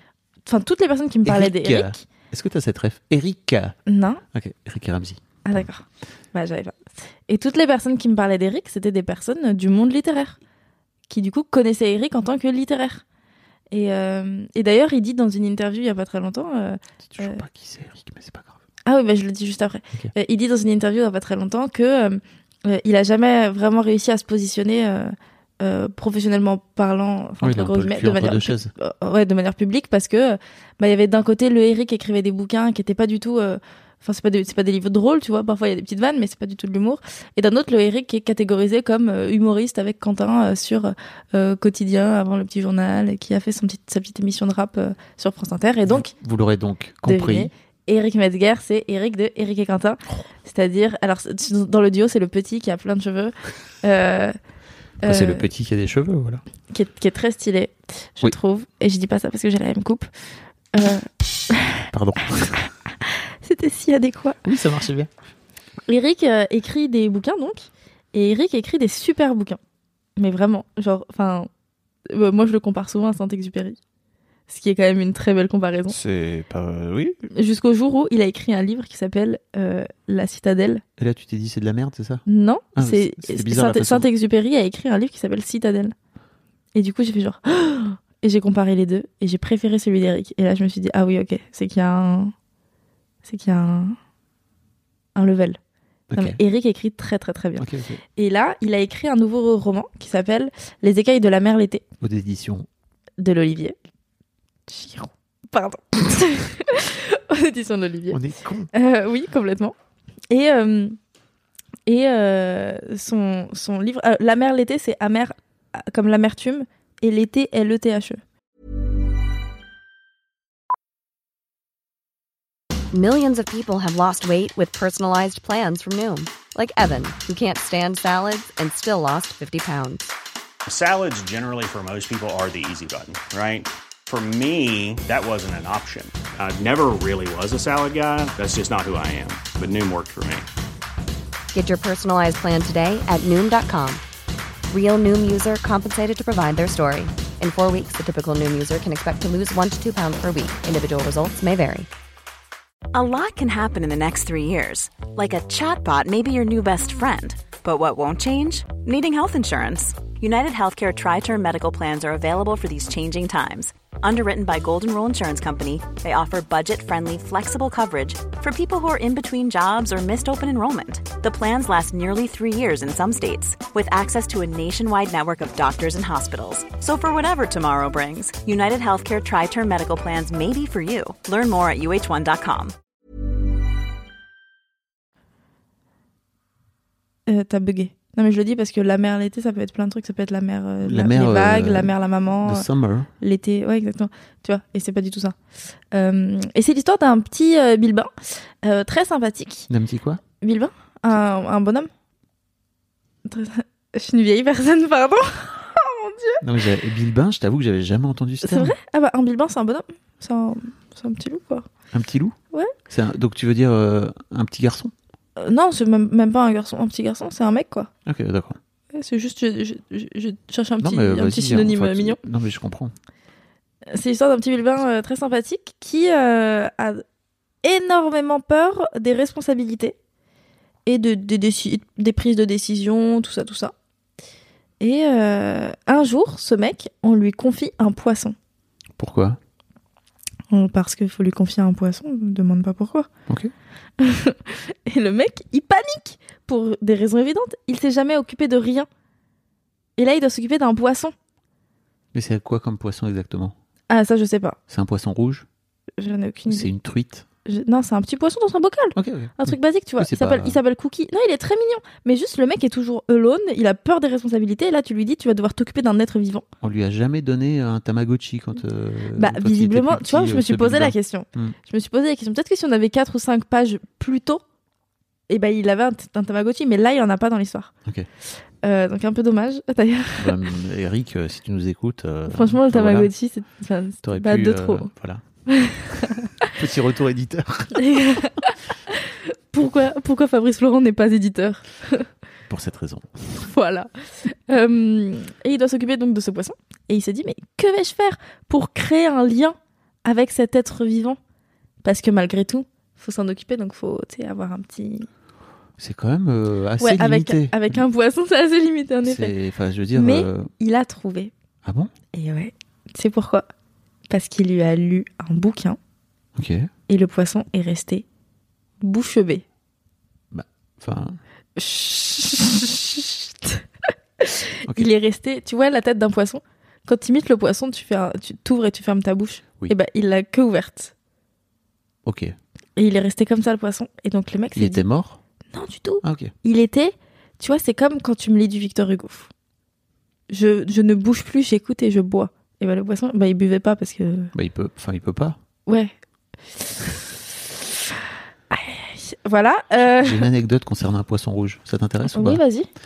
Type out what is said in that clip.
Enfin, toutes les personnes qui me parlaient Eric. d'Eric. Est-ce que t'as cette ref Eric. Non. Ok, Eric et Ramsey. Ah, d'accord. Bah, j'avais pas. Et toutes les personnes qui me parlaient d'Eric, c'était des personnes du monde littéraire. Qui, du coup, connaissaient Eric en tant que littéraire. Et, euh, et d'ailleurs, il dit dans une interview il y a pas très longtemps. euh, Je sais toujours Euh. pas qui c'est Eric, mais Ah oui, bah, je le dis juste après. Ok. Euh, il dit dans une interview il n'y a pas très longtemps que euh, euh, il a jamais vraiment réussi à se positionner euh, euh, professionnellement parlant, enfin, Oui, entre il a un peu gros le guillemets, cul entre manière- deux chaises. euh, ouais, de manière publique parce que euh, bah, il y avait d'un côté le Eric qui écrivait des bouquins qui étaient pas du tout euh, enfin c'est pas des, c'est pas des livres drôles tu vois parfois il y a des petites vannes mais c'est pas du tout de l'humour et d'un autre le Eric qui est catégorisé comme euh, humoriste avec Quentin euh, sur euh, quotidien avant le petit journal et qui a fait son petite sa petite émission de rap euh, sur France Inter et donc Vous l'aurez donc compris. devinez, Eric Metzger, c'est Eric de Eric et Quentin. C'est-à-dire, alors c'est- dans le duo, c'est le petit qui a plein de cheveux. euh, Enfin, Ah, C'est euh, le petit qui a des cheveux, voilà. qui est, qui est très stylé, je Oui. trouve. Et je dis pas ça parce que j'ai la même coupe. Euh, Pardon. C'était si adéquat. oui, ça marchait bien. Eric euh, écrit des bouquins donc, et Eric écrit des super bouquins. Mais vraiment, genre, enfin, euh, moi je le compare souvent à Saint-Exupéry, ce qui est quand même une très belle comparaison. C'est pas. euh, Oui. Jusqu'au jour où il a écrit un livre qui s'appelle euh, La Citadelle. Et là, tu t'es dit, c'est de la merde, c'est ça Non, Ah, c'est c'était bizarre, la Saint- façon. Saint-Exupéry a écrit un livre qui s'appelle Citadelle. Et du coup, j'ai fait genre. Ah Et j'ai comparé les deux et j'ai préféré celui d'Eric. Et là, je me suis dit, ah oui, ok, c'est qu'il y a un. C'est qu'il y a un. Un level. Ok. Non, mais Eric écrit très très très bien. Ok, ok. Et là, il a écrit un nouveau roman qui s'appelle Les écailles de la mer l'été Aux éditions. de l'Olivier. Giroud. Pardon. Aux éditions de l'Olivier. On est con. Euh, oui, complètement. Et, euh, et euh, son, son livre, euh, La mer l'été, c'est amer euh, comme l'amertume, et l'été est l'ETHE. Millions of people have lost weight with personalized plans from Noom, like Evan, who can't stand salads and still lost 50 pounds. Salads, generally, for most people, are the easy button, right? For me, that wasn't an option. I never really was a salad guy. That's just not who I am. But Noom worked for me. Get your personalized plan today at Noom.com. Real Noom user compensated to provide their story. In four weeks, the typical Noom user can expect to lose one to two pounds per week. Individual results may vary. A lot can happen in the next three years. Like a chatbot may be your new best friend. But what won't change? Needing health insurance. United Healthcare Tri Term Medical Plans are available for these changing times. Underwritten by Golden Rule Insurance Company, they offer budget friendly, flexible coverage for people who are in between jobs or missed open enrollment. The plans last nearly three years in some states, with access to a nationwide network of doctors and hospitals. So, for whatever tomorrow brings, United Healthcare Tri Term Medical Plans may be for you. Learn more at uh1.com. Euh, T'as bugué. Non, mais je le dis parce que la mer l'été, ça peut être plein de trucs. Ça peut être la mer, euh, La la- mer, les vagues, euh, la mer, la maman, The euh, Summer. l'été. Ouais, exactement. Tu vois, et c'est pas du tout ça. Euh, et c'est l'histoire d'un petit euh, Bilbin, euh, très sympathique. D'un petit quoi Bilbin un, un bonhomme Très- Je suis une vieille personne, pardon. Non, mais j'avais- Bilbin, je t'avoue que j'avais jamais entendu ça. C'est vrai Ah bah un bilbin c'est un bonhomme, c'est un, c'est un petit loup quoi. Un petit loup Ouais. C'est un- Donc, tu veux dire euh, un petit garçon Euh, non c'est même, même pas un garçon, un petit garçon, c'est un mec quoi. Ok, d'accord. Ouais, C'est juste je, je- je- je cherche un Non, petit, mais un vas-y, petit synonyme enfin, euh, tu- mignon. Non, mais je comprends. C'est l'histoire d'un petit bilbin euh, très sympathique qui euh, a énormément peur des responsabilités et de, des déci- des prises de décision, tout ça, tout ça. Et euh, un jour, ce mec, on lui confie un poisson. Pourquoi Oh, Parce qu'il faut lui confier un poisson, je me demande pas pourquoi. Ok. et le mec, il panique pour des raisons évidentes. Il s'est jamais occupé de rien. Et là, il doit s'occuper d'un poisson. Mais c'est quoi comme poisson exactement Ah, ça, je sais pas. C'est un poisson rouge J'en ai aucune C'est idée. une truite Je- Non, c'est un petit poisson dans un bocal. Ok, ok. Un truc basique, tu vois. Oui, c'est il s'appelle pas- il s'appelle Cookie. Non, il est très mignon. Mais juste, le mec est toujours alone. Il a peur des responsabilités. Et là, tu lui dis, tu vas devoir t'occuper d'un être vivant. On lui a jamais donné un Tamagotchi quand. euh, Bah, quand il était visiblement, plus tu vois, petit, je euh, me suis ce posé la Bilbin. question. Hmm. Je me suis posé la question. Peut-être que si on avait 4 ou 5 pages plus tôt, eh ben, il avait un, t- un Tamagotchi, mais là, il en a pas dans l'histoire. Ok. Euh, donc, un peu dommage, d'ailleurs. Bah, Eric, euh, si tu nous écoutes. euh, Franchement, le enfin, voilà, Tamagotchi, c'est- enfin, t'aurais c'est pas pu, de euh, trop. Voilà. Petit retour éditeur. pourquoi, pourquoi Fabrice Florent n'est pas éditeur Pour cette raison. Voilà. Euh, et il doit s'occuper donc de ce poisson. Et il se dit, mais que vais-je faire pour créer un lien avec cet être vivant Parce que malgré tout, faut s'en occuper, donc faut tu sais, avoir un petit... C'est quand même euh, assez Ouais, avec, limité. avec un poisson, c'est assez limité, en effet. C'est- Enfin, je veux dire. Mais- euh, Il a trouvé. Ah bon Et ouais. C'est pourquoi Parce qu'il lui a lu un bouquin Ok. et le poisson est resté Bouche bée. Enfin, Chut. Ok. Il est resté, tu vois la tête d'un poisson. Quand tu imites le poisson, tu fais un- tu t'ouvres et tu fermes ta bouche. Oui. Et ben il l'a que ouverte. ok. Et il est resté comme ça le poisson. Et donc le mec Il s'est était mort dit, non du tout. Ah, ok. Il était, tu vois, c'est comme quand tu me lis du Victor Hugo. Je, je ne bouge plus, j'écoute et je bois. Et ben le poisson, bah il buvait pas parce que Bah, il peut, enfin, il peut pas. ouais. Aïe, aïe, aïe. voilà. euh, J'ai une anecdote concernant un poisson rouge. Ça t'intéresse ou pas Oui, vas-y.